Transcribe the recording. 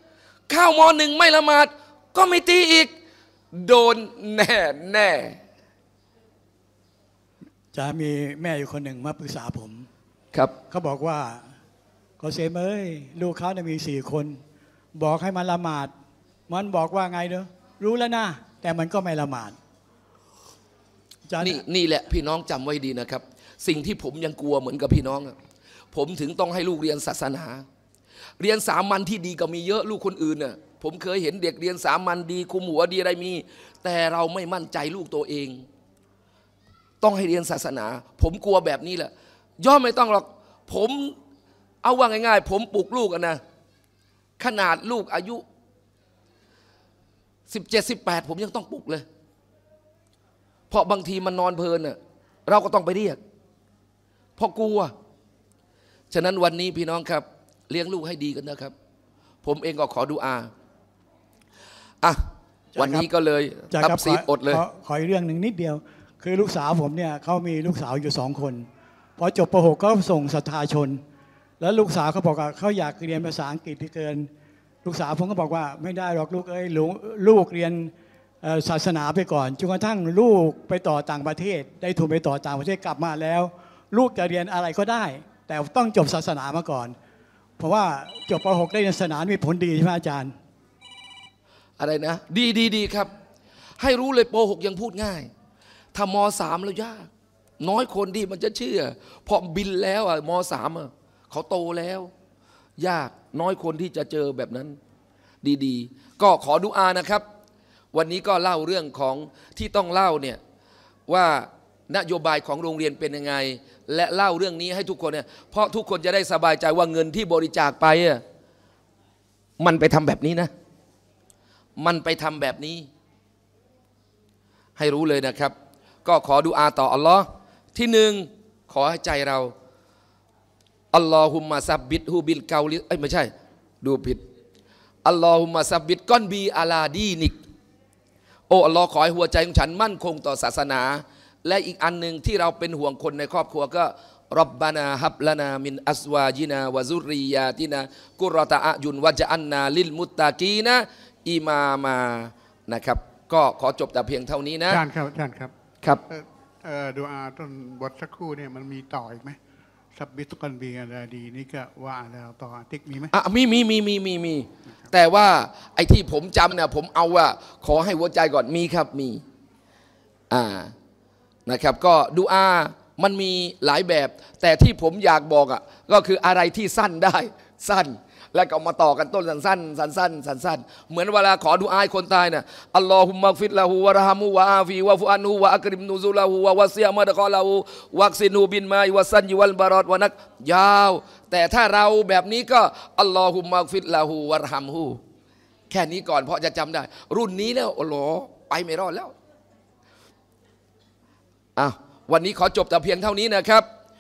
ข้าวมอหนึ่งไม่ละหมาด ก็ไม่ตีอีก โดนแน่แน่จะมีแม่อยู่คนหนึ่งมาปรึกษาผม ครับเขาบอกว่าก็เซมเอ้ยลูกเขาเนี่ยมีสี่คน บอกให้มันละหมาด มันบอกว่าไงเนอะรู้แล้วนะแต่มันก็ไม่ละหมาดอาจารย์นี่นี่แหละพี่น้องจำไว้ดีนะครับ สิ่งที่ผมยังกลัวเหมือนกับพี่น้องอะผมถึงต้องให้ลูกเรียนศาสนา เรียนสามัญที่ดีก็มีเยอะลูกคนอื่นน่ะผมเคยเห็นเด็กเรียนสามัญดีคุมหัวดีอะไรมี แต่เราไม่มั่นใจลูกตัวเอง ต้องให้เรียนศาสนา ผมกลัวแบบนี้แหละย่อมไม่ต้องหรอกผมเอาว่าง่าย ๆ ผมปลูกลูกนะขนาดลูกอายุสิบเจ็ดสิบแปดผมยังต้องปลุกเลย เพราะบางทีมันนอนเพลินน่ะเราก็ต้องไปเรียกเพราะกลัว ฉะนั้นวันนี้พี่น้องครับ เลี้ยงลูกให้ดีกันนะครับ ผมเองก็ขอดูอาอะวันนี้ก็เลยจะตัครับบซีดขอดเลยขอขออีกเรื่องหนึ่งนิดเดียว คือลูกสาวผมเนี่ยเขามีลูกสาวอยู่สองคนพอจบป .6 ก็ส่งศรัทธาชน แล้วลูกสาวเขาบอกว่าเขาอยากเรียนภาษาอังกฤษที่เกิน ลูกสาวผมก็บอกว่าไม่ได้หรอกลูกเอ้ยลูกลูกเรียนเอ่อศาสนาไปก่อนจนกระทั่งลูกไปต่อต่างประเทศ ได้ทุนไปต่อต่างประเทศกลับมาแล้ว ลูกจะเรียนอะไรก็ได้ แต่ต้องจบศาสนามาก่อน เพราะว่าจบป .6 ได้เรียนาสนามีผลดีใช่ไหมอาจารย์ อะไรนะ ดีดีดีครับ ให้รู้เลยปหกยังพูดง่าย ถ้ามสามแล้วยาก น้อยคนที่มันจะเชื่อ พอบินแล้วอะมสามอะเขาโตแล้ว ยากน้อยคนที่จะเจอแบบนั้น ดีๆ ก็ขอดูอานะครับ วันนี้ก็เล่าเรื่องของที่ต้องเล่าเนี่ยว่า นโยบายของโรงเรียนเป็นยังไง และเล่าเรื่องนี้ให้ทุกคนเนี่ยเพราะทุกคนจะได้สบายใจว่าเงินที่บริจาคไปอะมันไปทำแบบนี้นะ มันไปทำแบบนี้ ให้รู้เลยนะครับ ก็ขอดูอาต่ออัลลอฮ์ที่หนึ่งขอให้ใจเราอัลลอฮุมมาซับบิดฮูบิลเกาลิเอ้ยไม่ใช่ ดูผิดอัลลอฮุมมาซับบิดก้อนบีอาลาดีนิกโอ้อัลลอฮ์ขอให้หัวใจของฉันมั่นคงต่อศาสนา และอีกอันหนึ่งที่เราเป็นห่วงคนในครอบครัวก็รับบานาฮับลานามินอัสวาจินาวะซุริยาตินากุรอตะอายุนวะจะอันนาลิลมุตตากีนะอิมามานะครับ ก็ขอจบแต่เพียงเท่านี้นะอาจารย์ครับอาจารย์ครับครับเอ่อเอ่อดูอาต้นบทสักครู่เนี่ยมันมีต่ออีกไหมสับบิตุกันบีอะไรดีนี่ก็ว่าแล้วต่ออาติกมีไหมอะมีมีมีมีมีมีแต่ว่าไอ้ที่ผมจำเนี่ยผมเอาว่าขอให้หัวใจก่อนมีครับมี อ่า นะครับก็ดูอามันมีหลายแบบ แต่ที่ผมอยากบอกอะก็คืออะไรที่สั้นได้สั้น แล้วก็มาต่อกันต้นสั้นๆสั้นๆสั้นเหมือนเวลาขอดูอายคนตายน่ะอัลลอฮุมมักฟิดละหูวะรหามุวะอาฟีวะฟุอันูวะอักริมนูซุละหูวะวะเซียมะดะกอละหูวักซินูบินมาวะซันยูวัลบารอดวะนักยาว แต่ถ้าเราแบบนี้ก็อัลลอฮุมมักฟิดละหูวะรหามหูแค่นี้ก่อนเพราะจะจำได้ รุ่นนี้แล้วโอ้โหไปไม่รอดแล้ว อ้าววันนี้ขอจบแต่เพียงเท่านี้นะครับ